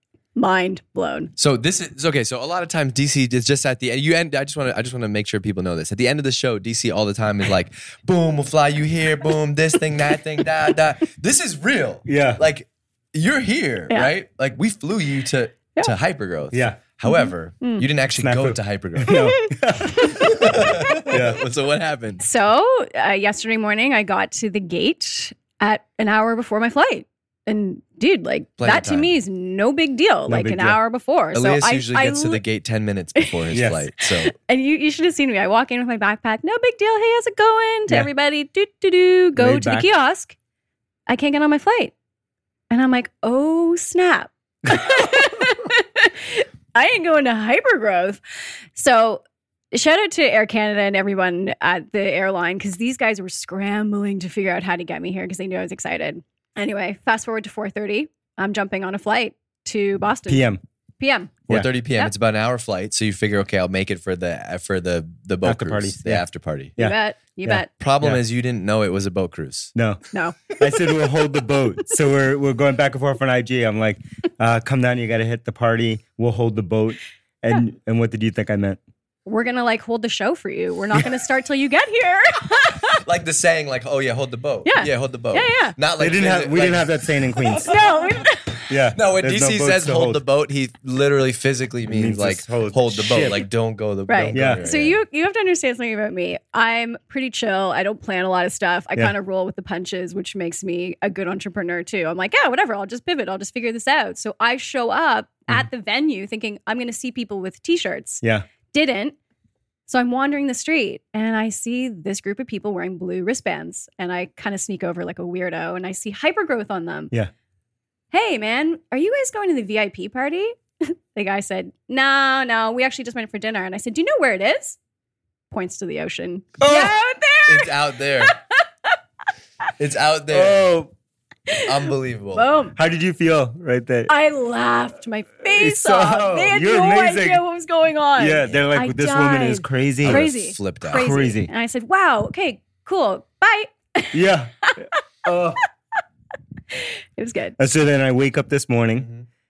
mind blown. So this is okay. So a lot of times DC is just at the end. You end. I just want to. I just want to make sure people know this. At the end of the show, DC all the time is like, "Boom, we'll fly you here. Boom, this thing, that thing, da da." This is real. Yeah. Like you're here, Yeah. right? Like we flew you to to hypergrowth. Yeah. However, Mm-hmm. you didn't actually Snafu. go to hypergrowth. No. yeah. So what happened? So uh, yesterday morning, I got to the gate at an hour before my flight. And dude, like Plenty that of to time. me is no big deal. like big an deal. hour before. Elias so I, usually I gets to the l- gate ten minutes before his Yes. flight. So and you, you should have seen me. I walk in with my backpack. No big deal. Hey, how's it going? To Yeah. everybody, do do do. Go Laid to back. the kiosk. I can't get on my flight, and I'm like, oh snap. I ain't going to hypergrowth. So shout out to Air Canada and everyone at the airline because these guys were scrambling to figure out how to get me here because they knew I was excited. Anyway, fast forward to 4:30. I'm jumping on a flight to Boston. PM. PM. Four Yeah. thirty p.m. Yep. It's about an hour flight, so you figure, okay, I'll make it for the for the the boat After cruise, party, the yeah. after party. Yeah. You bet. You Yeah. bet. Problem Yeah. is, you didn't know it was a boat cruise. No. No. I said we'll hold the boat. So we're we're going back and forth on IG. I'm like, uh, come down, you gotta hit the party. We'll hold the boat. And and what did you think I meant? we're gonna like hold the show for you. We're not gonna start till you get here. Like the saying, like, "Oh yeah, hold the boat." Yeah. yeah, hold the boat. Yeah, yeah. Not They like didn't have we like- didn't have that saying in Queens. no, Yeah. No, when There's DC boats says to hold, the boat, he literally physically means, means like just hold, hold the boat, ship. like don't go the Right. Don't go Yeah. there, so you you have to understand something about me. I'm pretty chill. I don't plan a lot of stuff. I Yeah. kind of roll with the punches, which makes me a good entrepreneur too. I'm like, yeah, whatever. I'll just pivot. I'll just figure this out. So I show up at the venue thinking I'm gonna see people with t-shirts. Yeah. Didn't. So I'm wandering the street and I see this group of people wearing blue wristbands, and I kind of sneak over like a weirdo, and I see hypergrowth on them. Yeah. hey man, are you guys going to the VIP party? the guy said, no, no, we actually just went for dinner. And I said, do you know where it is? Points to the ocean. Oh! Yeah, out there. It's out there. it's out there. Oh, Unbelievable. Boom. how did you feel right there? I laughed my face So, oh, off. They had you're no amazing. idea what was going on. yeah, they're like I this woman is died. I crazy. would've crazy. Flipped out. Crazy. Crazy. And I said, wow, okay, cool. Bye. Yeah. Oh. It was good. And so then I wake up this morning Mhm.